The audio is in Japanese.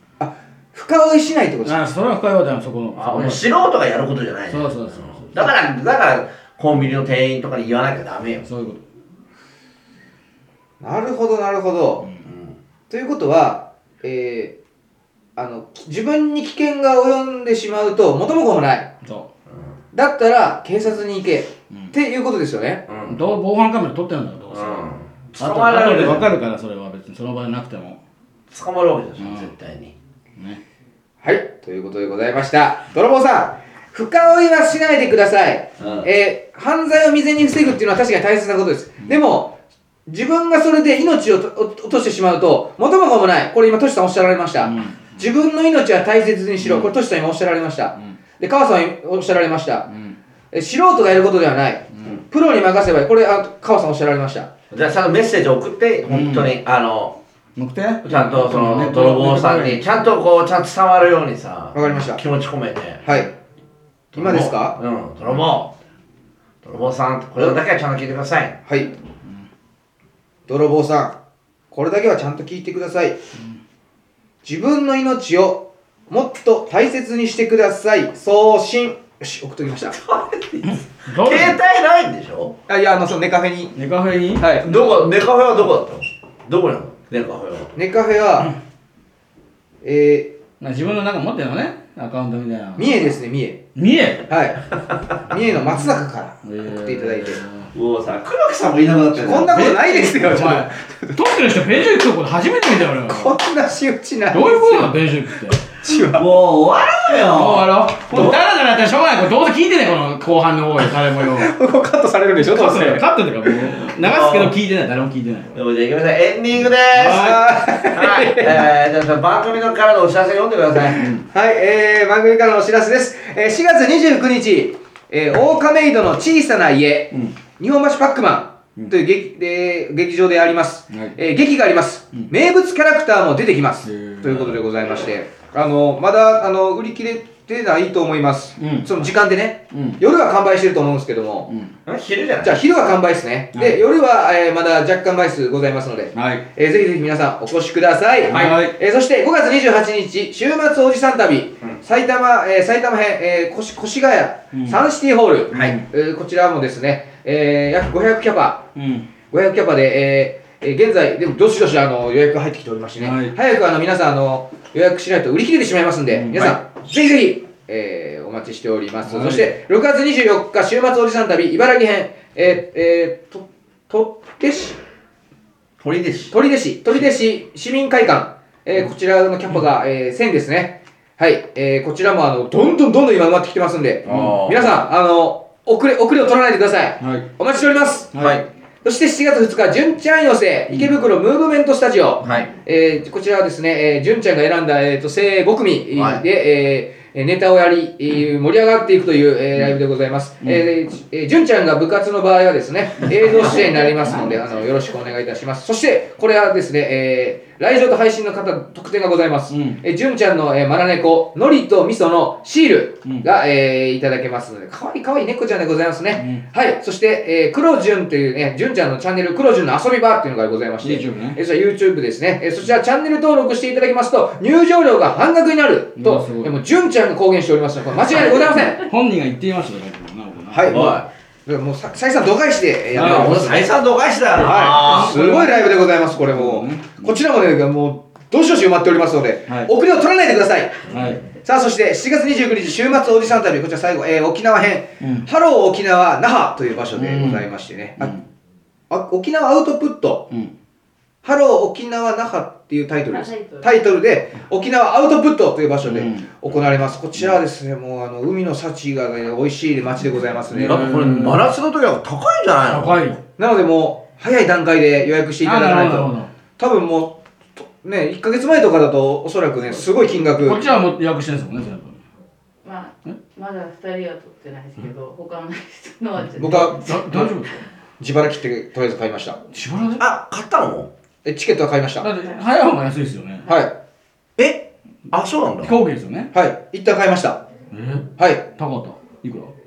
深追いしないってことですあそれは深いわだよそこのあもうそ素人がやることじゃないじゃんうそうそうそうだからだからコンビニの店員とかに言わなきゃダメよそういうこなるほどなるほど。ということは、えーあのき自分に危険が及んでしまうと元も子もない。とそだったら警察に行け、うんっていうことですよね。うんううんどう防犯カメラ撮ってるんだろうどうせあと捕まえられ後るでわよかるからそれは別にその場でなくても捕まるわけでしょ、うん絶対にねはい、ということでございました。泥棒さん、深追いはしないでください。うんえー犯罪を未然に防ぐっていうのは確かに大切なことです。でも、自分がそれで命をとお落としてしまうと、元も子もない。これ今、トシさんおっしゃられました。うん自分の命は大切にしろ。うんこれトシさん今おっしゃられました。うんで、川さんおっしゃられましたう。んえ素人がやることではない。うんプロに任せばいい。これ、あ川さんおっしゃられました。じゃあちゃんとメッセージ送って本当に、あの目的ちゃんとその泥棒さんにちゃんとこうちゃんと伝わるようにさわかりました気持ち込めてはい。今ですか泥棒うん泥棒泥棒さんこれだけはちゃんと聞いてくださいはい。泥棒さん、これだけはちゃんと聞いてください。自分の命をもっと大切にしてください。送信。よし、送っときました。どう携帯ないんでしょ あいや、あの、そのネカフェに。ネカフェにはい。どこネカフェはどこだったのどこなのネカフェはネカフェは、えな自分のなんか持ってるのねアカウントみたいなー、三重ですね、三重。見えはい。 三重の松坂から送っていただいて。もうさ黒木さんもいなくなっちゃこんなことないですよ、おお前前。撮ってる人ペンション行くとこで初めて見たよ俺は こんな仕打ちない。どういうことなのペンション行くってもう終わろうよもう終わろうもうダラダラやったらしょうがないこれどうせ聞いてねこの後半の方よ誰もよここカットされるでしょ、どカうットだよせ。カットだよもう流すけど聞いてない誰も聞いてないでもじゃあ行きましょうエンディングでーすはい、えー、じゃあその番組のからのお知らせ読んでください、はい、えー、番組からのお知らせです。えー、4月29日、えー、大亀戸の小さな家、日本橋パックマンという劇,、えー劇場であります、はいえー劇があります、名物キャラクターも出てきます。へーということでございまして、あの、まだ、あの、売り切れてないと思います。うんその時間でね、うん夜は完売してると思うんですけども、うんうん、昼じゃないじゃあ昼は完売ですね。で、はい夜は、えーまだ若干枚数ございますので、はいえーぜひぜひ皆さんお越しください。はいえーそして5月28日、週末おじさん旅、埼玉、えー埼玉編、えー、越越谷、んサンシティホール、はいえーこちらもですね、えー約500キャパ、うん500キャパで、えーえー現在、でもどしどしあの予約が入ってきておりましてね、はい早くあの皆さんあの予約しないと売り切れてしまいますんで、うん皆さん、ぜひぜひ、えーお待ちしております。はいそして、6月24日、週末おじさん旅、茨城編、えーえーと、とってし、鳥でし取手市、取手市市民会館、えーこちらのキャパが、えー1000ですね。はい、えーこちらもあの、どんどんどんどん今埋まってきてますんで、あー皆さん、あの、遅れ、遅れを取らないでください。はいお待ちしております。はいそして7月2日、純ちゃん寄せ、池袋ムーブメントスタジオ。はいえーこちらはですね、えー、純ちゃんが選んだ、えー、と生5組で、はいえーネタをやり、えー盛り上がっていくという、えーライブでございます。えーえー、純ちゃんが部活の場合はですね、映像出演になりますので、あの、よろしくお願いいたします。そして、これはですね、えー来場と配信の方、特典がございます。うんえー純ちゃんの、えー、マラネコ、のりとみそのシールが、えーいただけますので、かわいいかわいい猫ちゃんでございますね。はい。そして、えー、黒純というね、純ちゃんのチャンネル、黒純の遊び場っていうのがございまして、 YouTube ねえそちら YouTube ですね。えそちらチャンネル登録していただきますと、入場料が半額になるうわとすごい、でも、純ちゃんが公言しておりますので、これ間違いでございません。本人が言っていましたけどな僕なはい。おいもう、もうさ再三度外視でやってあおりーもまうす。採算度外視だよな、はい。すごいライブでございます、これもうんう。こちらもね、もう、どしどし埋まっておりますので、はい遅れを取らないでください。はいさあ、そして、7月29日、週末おじさん旅、こちら最後、えー沖縄編、うんハロー沖縄那覇という場所でございましてね。うあんあ沖縄アウトプット。うんハロー沖縄那覇っていうタイトルですあタイト。ルタイトルで、沖縄アウトプットという場所でうん行われます。こちらはですね、もうあの海の幸が、ね、美味しい町でございますね。だってこれ真夏の時は高いんじゃないの高いよなのでもう、早い段階で予約していただかないあなるほどなるとほ多ど。分もうと、ね、1ヶ月前とかだと、おそらくね、すごい金額。こっちはもう予約してるんですもんね、全部。まあ、まだ二人は取ってないですけど、他の人のはちょっと。僕はだ大丈夫ですか自腹切って、とりあえず買いました。しばらくあ、買ったのえ、チケットは買いました。だはい。って、早い方が安いですよね。えあ、そうなん飛だ。行機ですよね。はい。一旦買いました。えはい。高かった。いくら